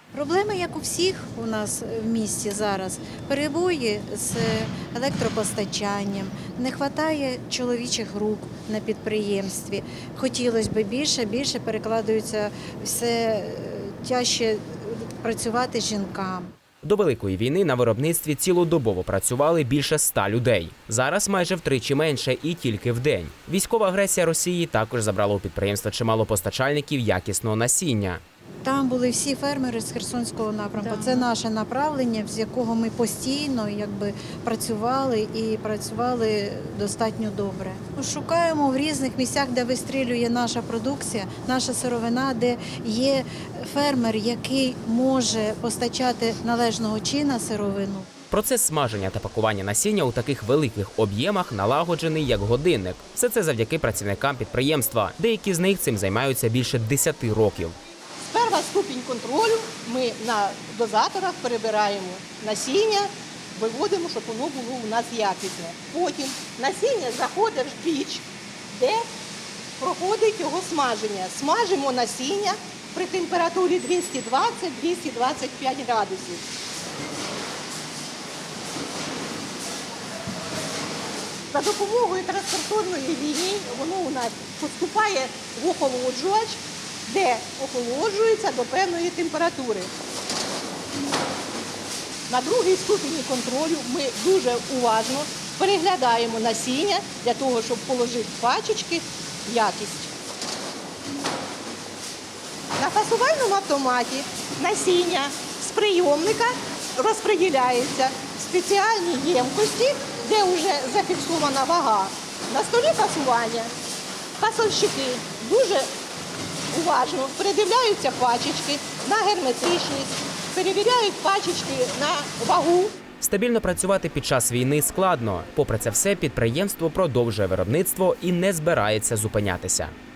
Проблеми, як у всіх у нас в місті зараз, перебої з електропостачанням, не вистачає чоловічих рук на підприємстві. Хотілося б більше, більше перекладаються все е, тяжче працювати жінкам. До великої війни на виробництві цілодобово працювали більше ста людей. Зараз майже втричі менше і тільки в день. Військова агресія Росії також забрала у підприємства чимало постачальників якісного насіння. Там були всі фермери з Херсонського напрямку. Це наше направлення, з якого ми постійно якби, працювали і працювали достатньо добре. Шукаємо в різних місцях, де вистрілює наша продукція, наша сировина, де є фермер, який може постачати належного чина сировину. Процес смаження та пакування насіння у таких великих об'ємах налагоджений як годинник. Все це завдяки працівникам підприємства. Деякі з них цим займаються більше 10 років. Перша ступінь контролю ми на дозаторах перебираємо насіння, виводимо, щоб воно було у нас якісне. Потім насіння заходить в піч, де проходить його смаження. Смажимо насіння при температурі 220-225 градусів. За допомогою транспортерної лінії воно у нас поступає в охолоджувач, де охолоджується до певної температури. На другій ступені контролю ми дуже уважно переглядаємо насіння для того, щоб положити в пачечки якість. На фасувальному автоматі насіння з прийомника розподіляється в спеціальні ємкості, де вже зафіксована вага. На столі фасування фасовщики дуже уважно передивляються пачечки на герметичність, перевіряють пачечки на вагу. Стабільно працювати під час війни складно. Попри це все, підприємство продовжує виробництво і не збирається зупинятися.